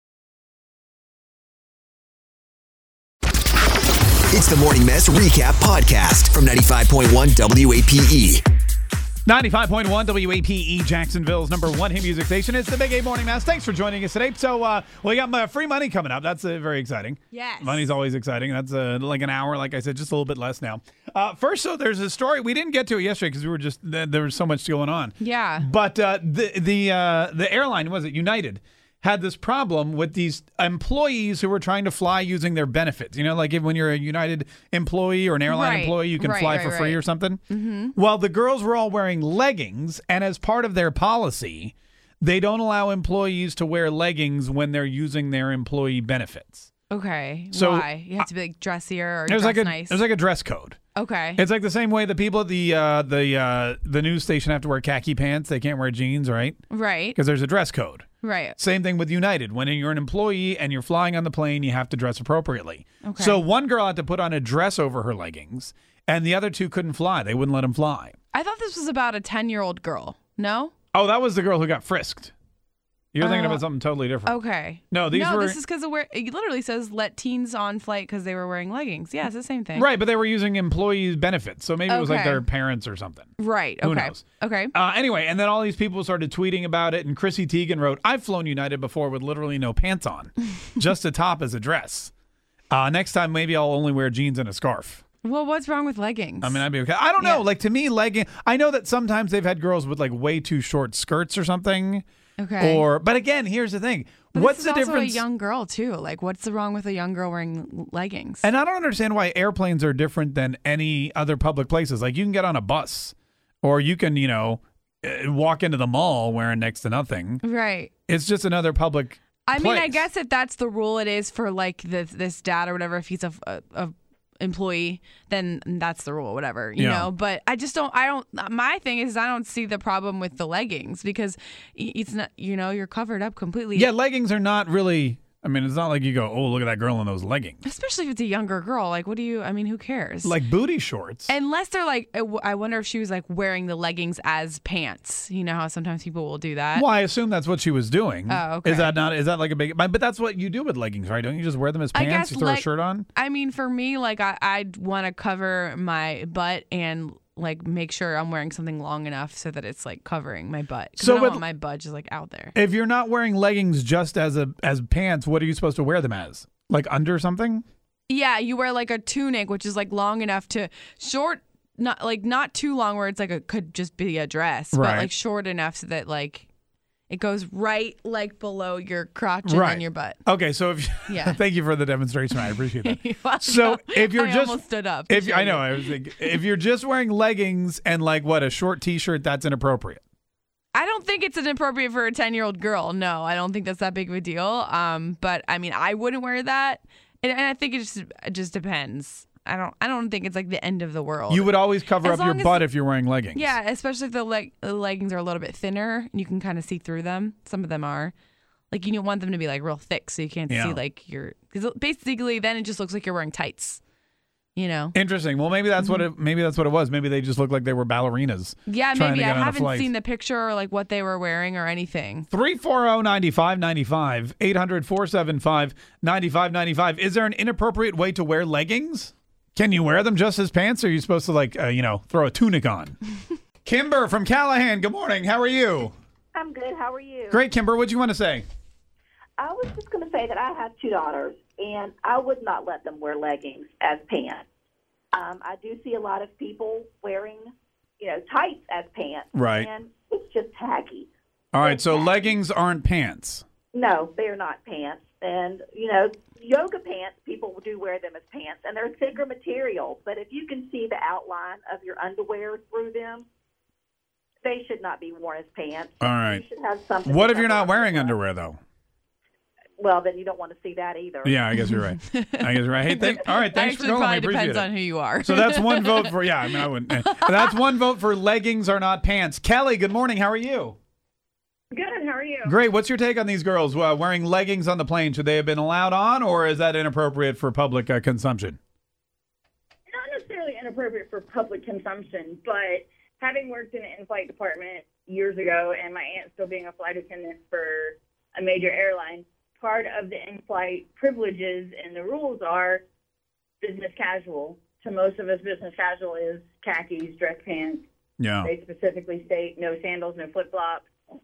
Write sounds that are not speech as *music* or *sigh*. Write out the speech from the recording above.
It's the Morning Mess Recap Podcast from 95.1 WAPE. 95.1 WAPE E, Jacksonville's number one hit music station. It's the Big A Morning Mass. Thanks for joining us today. So, uh, we got my free money coming up. That's uh, very exciting. Yes. Money's always exciting. That's uh, like an hour, like I said, just a little bit less now. Uh, first, though, there's a story. We didn't get to it yesterday because we were just, th- there was so much going on. Yeah. But uh, the, the, uh, the airline, was it United? Had this problem with these employees who were trying to fly using their benefits. You know, like if, when you're a United employee or an airline Right. employee, you can Right, fly right, for free right. Mm-hmm. or something. Well, the girls were all wearing leggings, and as part of their policy, they don't allow employees to wear leggings when they're using their employee benefits. Okay. So, Why? You have to be like dressier or There's dress like a nice. there's like a dress code. okay. It's like the same way the people at the uh, the uh, the news station have to wear khaki pants. They can't wear jeans, right? right. Because there's a dress code. Right. Same thing with United. When you're an employee and you're flying on the plane, you have to dress appropriately. So one girl had to put on a dress over her leggings, and the other two couldn't fly. They wouldn't let them fly. I thought this was about a 10 year old girl. No? Oh, that was the girl who got frisked. You're thinking about something totally different. Oh. Okay. No, these no, were- this is because of where it literally says let teens on flight because they were wearing leggings. Yeah, it's the same thing. Right, but they were using employee benefits, so maybe it was like Okay. their parents or something. Right. Who Okay. knows? Okay. Uh, anyway, and then all these people started tweeting about it, and Chrissy Teigen wrote, "I've flown United before with literally no pants *laughs* on, just a top as a dress. Uh, next time, maybe I'll only wear jeans and a scarf." well, what's wrong with leggings? I mean, I'd be okay. I don't know. Yeah. Like to me, legging. I know that sometimes they've had girls with like way too short skirts or something. Okay. Or, but again, here's the thing. But What's this the is also difference? A young girl too. Like, what's the wrong with a young girl wearing l- leggings? And I don't understand why airplanes are different than any other public places. Like you can get on a bus, or you can, you know, eh, walk into the mall wearing next to nothing. right. It's just another public. I mean, I place. guess if that's the rule it is for like the, this dad or whatever, if he's a, a, a employee, then that's the rule, whatever, you Yeah. know. But I just don't. I don't. My thing is, I don't see the problem with the leggings because i- it's not. You know, you're covered up completely. Yeah, leggings are not really. I mean, it's not like you go, oh, look at that girl in those leggings. Especially if it's a younger girl. Like, what do you? I mean, who cares? Like booty shorts. Unless they're like, I w- I wonder if she was like wearing the leggings as pants. You know how sometimes people will do that. Well, I assume that's what she was doing. Oh, okay. Is that not? Is that like a big? But but that's what you do with leggings, right? Don't you just wear them as I pants? guess you throw a leg- shirt on. I mean, for me, like I I'd want to cover my butt and like make sure I'm wearing something long enough so that it's like covering my butt. 'Cause So I don't with- want my butt just like out there. If you're not wearing leggings just as a as pants, what are you supposed to wear them as? Like under something? Yeah, you wear like a tunic, which is like long enough to short. Not like not too long where it's like a could just be a dress, Right. but like short enough so that like it goes right like below your crotch and Right. then your butt. *laughs* Okay, so if *laughs* Yeah. thank you for the demonstration, I appreciate *laughs* that. You're welcome. So if you're I just almost stood up to if show I know you. I was thinking, if you're just wearing leggings and like what a short t-shirt, that's inappropriate. I don't think it's inappropriate for a 10 year old girl. No, I don't think that's that big of a deal. Um, but I mean, I wouldn't wear that. And, and I think it just it just depends. I don't I don't think it's like the end of the world. You would always cover As up your long as- butt if you're wearing leggings. yeah, especially if the leg, the leggings are a little bit thinner and you can kind of see through them. Some of them are. Like you don't want them to be like real thick so you can't Yeah. see like your cuz basically then it just looks like you're wearing tights. You know. Interesting. Well, maybe that's what it maybe that's what it was. Maybe they just looked like they were ballerinas. Mm-hmm. Yeah, trying maybe to I get on a haven't flight. seen the picture or like what they were wearing or anything. 340-9595, 800-475-9595. Is there an inappropriate way to wear leggings? Can you wear them just as pants, or are you supposed to, like, uh, you know, throw a tunic *laughs* on? Kimber from Callahan, good morning. How are you? I'm good. How are you? Great, Kimber. What'd you want to say? I was just going to say that I have two daughters, and I would not let them wear leggings as pants. Um, I do see a lot of people wearing, you know, tights as pants. Right. And it's just tacky. All right, so leggings aren't pants. No, they are not pants. And, you know, yoga pants, people do wear them as pants, and they're thicker material. But if you can see the outline of your underwear through them, they should not be worn as pants. All You right. should have something. What to if you're not cover up wearing your butt. underwear, though? well, then you don't want to see that either. Yeah, I guess you're right. I guess you're right. Hey, thank, all right, thanks Actually, for calling. I probably appreciate depends it. on who you are. So that's one vote for yeah. I mean, I wouldn't. eh. That's one vote for leggings are not pants. Kelly, good morning. How are you? Good. How are you? Great. What's your take on these girls uh, wearing leggings on the plane? Should they have been allowed on, or is that inappropriate for public uh, consumption? not necessarily inappropriate for public consumption, but having worked in the in-flight department years ago and my aunt still being a flight attendant for a major airline, part of the in-flight privileges and the rules are business casual. To most of us, business casual is khakis, dress pants. Yeah. They specifically state no sandals, no flip-flops.